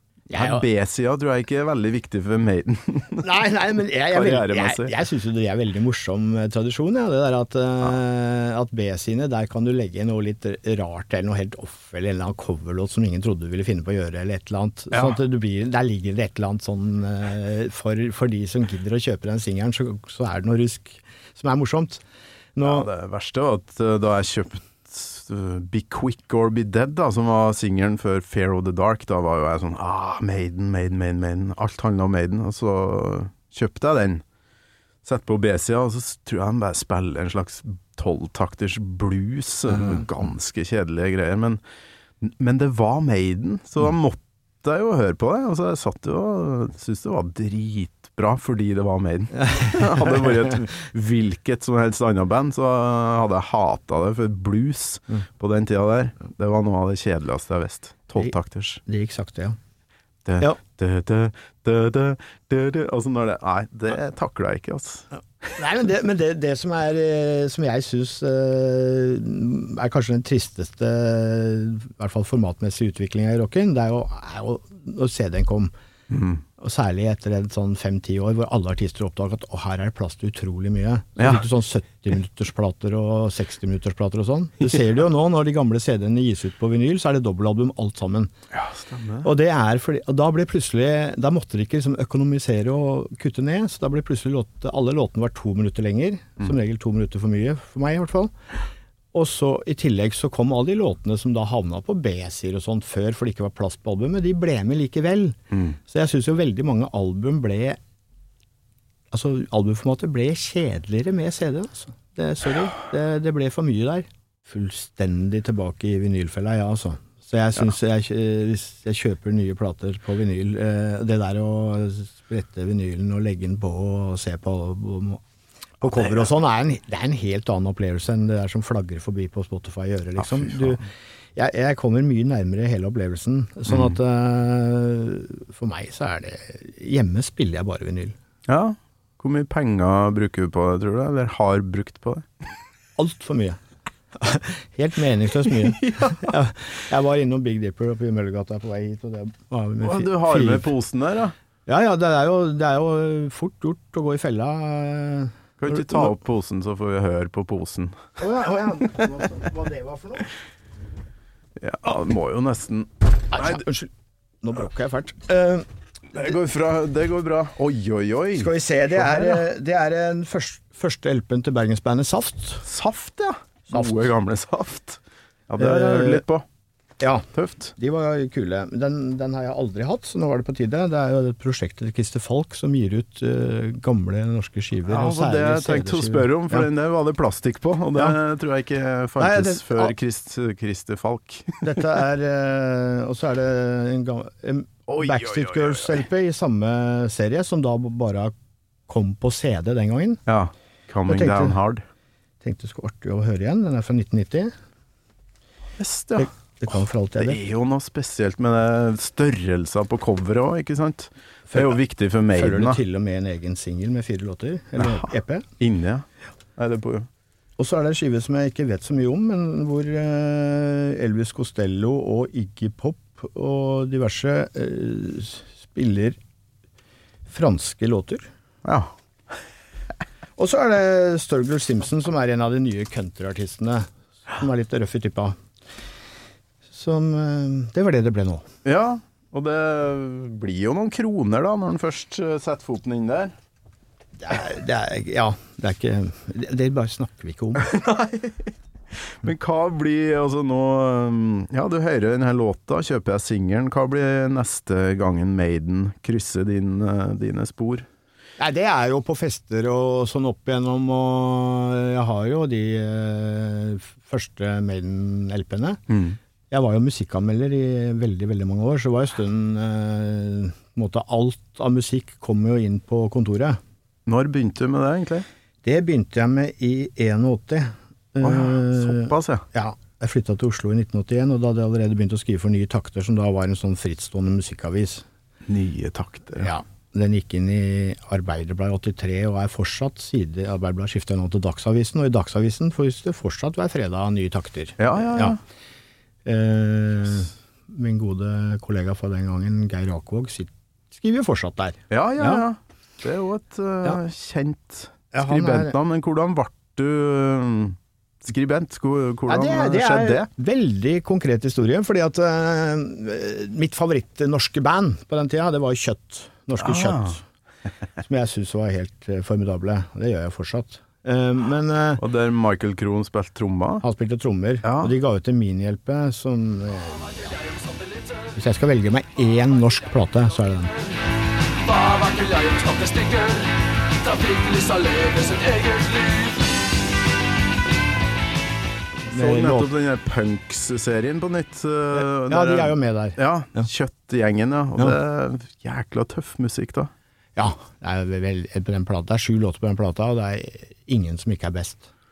B-sida tror jeg ikke er veldig viktig for Maiden. Nei, nei, men jeg, jeg, jeg, jeg, syns jo det er veldig morsom eh, tradisjon, ja. Det der at, eh, at B-sidene, der kan du legge noe litt rart eller noe helt off, eller en eller annen coverlåt som ingen trodde du ville finne på å gjøre, eller et eller annet. Ja. Sånn blir, der ligger det et eller annet sånn eh, for, for de som gidder å kjøpe den singelen, så, så er det noe rusk som er morsomt. Nå, Ja, det verste var at uh, da jeg kjøpte uh, Be Quick or Be Dead, da, som var singelen før Fear of the Dark, da var jo jeg sånn ah, Maiden, Maiden, Maiden, Maiden. Alt handla om Maiden. Og så kjøpte jeg den. Sett på B-sida, og så tror jeg de bare spiller en slags tolvtakters blues. Ganske kjedelige greier. Men, men det var Maiden, så da måtte jeg jo høre på det. Og så jeg satt jo og syntes det var dritbra fordi det var Maiden. Hadde det vært et hvilket som helst annet band, så hadde jeg hata det. For blues på den tida der, det var noe av det kjedeligste jeg visste. Tolvtakters. det gikk sakte, ja. Det, Ja. det, det, det, det, det, det. Altså når det Nei, det takla jeg ikke, altså. Nei, men det, men det, det som, er, eh, som jeg syns er kanskje den tristeste, i hvert fall formatmessige utviklinga i rocken, det er jo, er jo når CD-en kom. Mm. Og særlig etter en sånn fem-ti år hvor alle artister oppdaget at å, her er det plass til utrolig mye. Så Ja. fikk du sånn 70-minuttersplater og 60-minuttersplater og sånn. Du ser det jo nå, når de gamle CD-ene gis ut på vinyl, så er det dobbeltalbum alt sammen. Ja, stemmer. Og det er fordi, og da ble plutselig Da måtte de ikke liksom økonomisere og kutte ned, så da ble plutselig låt, alle låtene var to minutter lenger. Som regel to minutter for mye, for meg i hvert fall. Og så i tillegg så kom alle de låtene som da havna på B-sider og sånt før, for det ikke var plass på albumet, de ble med likevel. Så jeg syns jo veldig mange album ble Altså, albumformatet ble kjedeligere med CD, altså. Det, sorry, det, det ble for mye der. Fullstendig tilbake i vinylfella, ja, altså. Så jeg syns jeg, hvis jeg kjøper nye plater på vinyl eh, Det der å sprette vinylen og legge den på og se på på cover og sånn, er en, det er en helt annen opplevelse enn det der som flagrer forbi på Spotify i øret, liksom. Du, jeg, jeg kommer mye nærmere hele opplevelsen. Sånn at uh, for meg så er det Hjemme spiller jeg bare vinyl. Ja. Hvor mye penger bruker du på det, tror du? Eller har brukt på det? Altfor mye. Helt meningsløst mye. jeg, jeg var innom Big Dipper oppe i Møllergata på vei hit, og det var med Å, du har med posen der, da? Ja ja, det er, jo, det er jo fort gjort å gå i fella. eh. Kan du ikke ta opp posen, så får vi høre på posen? Å ja. Hva, det var for noe? Ja, må jo nesten Nei, ja, unnskyld. Nå bråka jeg fælt. Uh, Det går, fra, det går bra. Oi, oi, oi. skal vi se, det er, eh, det er den første, første LP-en til bergensbandet Saft. Saft, ja. Saft. Gode, gamle saft. Ja, det har jeg hørt litt på. Ja, Tøft. de var kule. Den, den har jeg aldri hatt, så nå var det på tide. Det er jo det prosjektet til Christer Falk som gir ut uh, gamle norske skiver. Ja, og det var jeg tenkte å spørre om, for Ja. det var det plastikk på. Og det Ja. tror jeg ikke Nei, det- før ah. Christ, Christer Falk. Dette er uh, Og så er det en, gammel en Backstreet. Girls-LP i samme serie, som da bare kom på CD den gangen. Ja. Coming tenkte- Down Hard. Tenkte det skulle være artig å høre igjen. Den er fra 1990. Best, ja. Det, det kan for alt Det jeg er jo noe spesielt med størrelsen på coveret òg, ikke sant? Det er jo viktig for Følger Maiden, du da. til og med en egen singel med fire låter. Eller Jaha. EP. Inne, ja. Er det på Og så er det en skive som jeg ikke vet så mye om, men hvor eh, Elvis Costello og Iggy Pop og diverse eh, spiller franske låter. Ja. Og så er det Sturgill Simpson, som er en av de nye countryartistene. Som er litt røff i typa. Som eh, Det var det det ble nå. ja. Og det blir jo noen kroner, da, når en først eh, setter foten inn der. Det er, det er, ja, det er ikke det, det bare snakker vi ikke om. Men hva blir altså nå um, Ja, du hører denne låta, kjøper jeg singelen. Hva blir neste gangen Maiden krysser din, eh, dine spor? Nei, det er jo på fester og sånn opp igjennom, og jeg har jo de eh, første Maiden-LP-ene. Jeg var jo musikkanmelder i veldig, veldig mange år, så var jo stund eh, måte Alt av musikk kom jo inn på kontoret. Når begynte du med det, egentlig? Det begynte jeg med i 81. Oh, ja, Eh, såpass, ja. Ja, jeg flytta til Oslo i 1981, og da hadde jeg allerede begynt å skrive for Nye Takter, som da var en sånn frittstående musikkavis. Nye takter. Ja. Den gikk inn i Arbeiderbladet 83, og er fortsatt side Arbeiderbladet skifter nå til Dagsavisen, og i Dagsavisen får det fortsatt hver fredag Nye Takter. Ja, ja, ja. Eh, min gode kollega fra den gangen, Geir Akvåg, skriver jo fortsatt der. Ja, ja, Ja. ja. Det er jo et uh, kjent skribentnavn. Men hvordan ble du eh, skribent? Hvordan Ja, det, det skjedde er det? er veldig konkret historie, fordi at uh, mitt favoritt-norske band på den tida, det var Kjøtt. Norske Ah. Kjøtt. Som jeg syns var helt formidable. Det gjør jeg fortsatt. Eh, men eh, Og der Michael Krohn spilte trommer? han spilte trommer, Ja. og de ga ut en minihjelpe som eh, Hvis jeg skal velge meg én norsk plate, så er det den. Hva var ikke jeg om det stikker? Trafikklysa lever sitt eget liv. Så nettopp den der Punks-serien på nytt. Ja, der- de er jo med der. Ja, Ja. Kjøttgjengen, ja. Og Ja. det er jækla tøff musikk, da. Ja, det er, vel, på den plata. det er sju låter på den plata, og det er ingen som ikke er best.